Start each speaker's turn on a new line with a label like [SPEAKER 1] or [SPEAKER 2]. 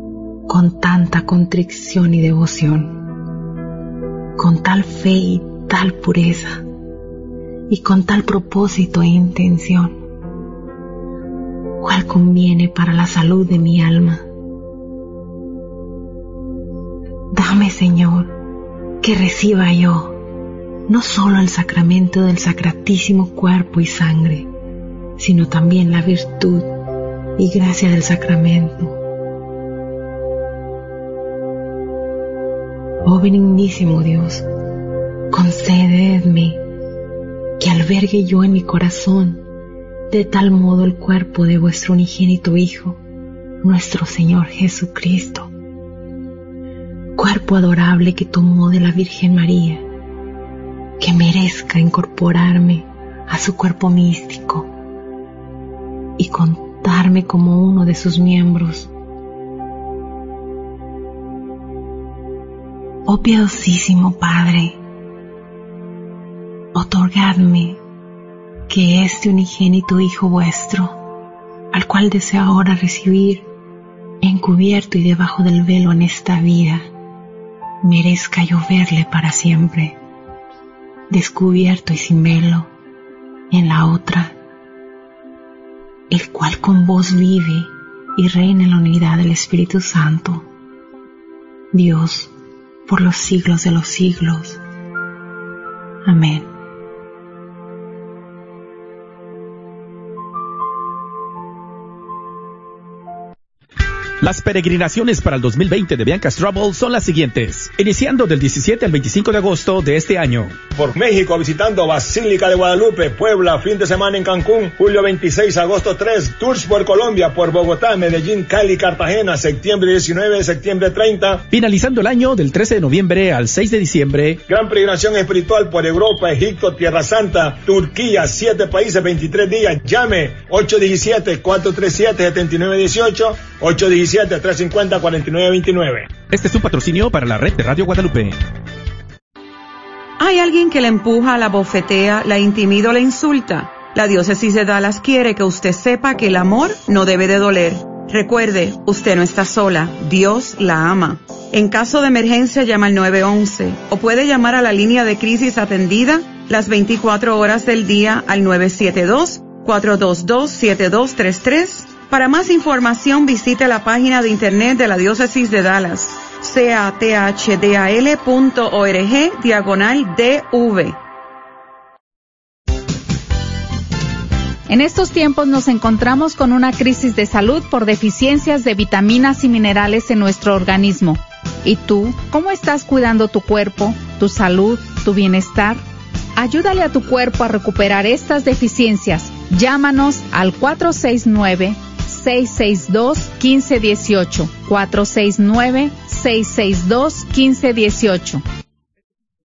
[SPEAKER 1] con tanta contrición y devoción, con tal fe y tal pureza y con tal propósito e intención, cual conviene para la salud de mi alma. Dame, Señor, que reciba yo no solo el sacramento del sacratísimo cuerpo y sangre, sino también la virtud y gracia del sacramento. Oh benignísimo Dios, concededme que albergue yo en mi corazón de tal modo el cuerpo de vuestro unigénito Hijo, nuestro Señor Jesucristo, cuerpo adorable que tomó de la Virgen María, que merezca incorporarme a su cuerpo místico y contarme como uno de sus miembros. Oh piadosísimo Padre, otorgadme que este unigénito Hijo vuestro, al cual deseo ahora recibir, encubierto y debajo del velo en esta vida, merezca yo verle para siempre, descubierto y sin velo en la otra, el cual con vos vive y reina en la unidad del Espíritu Santo, Dios, por los siglos de los siglos. Amén.
[SPEAKER 2] Las peregrinaciones para el 2020 de Bianca's Trouble son las siguientes, iniciando del 17 al 25 de agosto de este año.
[SPEAKER 3] Por México visitando Basílica de Guadalupe, Puebla, fin de semana en Cancún, julio 26, agosto 3, tours por Colombia, por Bogotá, Medellín, Cali, Cartagena, septiembre 19, septiembre 30.
[SPEAKER 2] Finalizando el año del 13 de noviembre al 6 de diciembre.
[SPEAKER 3] Gran peregrinación espiritual por Europa, Egipto, Tierra Santa, Turquía, 7 países, 23 días. Llame 817-437-7918, 817-350-4929.
[SPEAKER 2] Este es un patrocinio para la red de Radio Guadalupe.
[SPEAKER 4] Hay alguien que le empuja, la bofetea, la intimida o la insulta. La diócesis de Dallas quiere que usted sepa que el amor no debe de doler. Recuerde, usted no está sola, Dios la ama. En caso de emergencia llama al 911 o puede llamar a la línea de crisis atendida las 24 horas del día al 972-422-7233. Para más información visite la página de internet de la diócesis de Dallas, cathdal.org diagonal DV.
[SPEAKER 5] En estos tiempos nos encontramos con una crisis de salud por deficiencias de vitaminas y minerales en nuestro organismo. ¿Y tú, cómo estás cuidando tu cuerpo, tu salud, tu bienestar? Ayúdale a tu cuerpo a recuperar estas deficiencias Llámanos al 469-662-1518. 469-662-1518.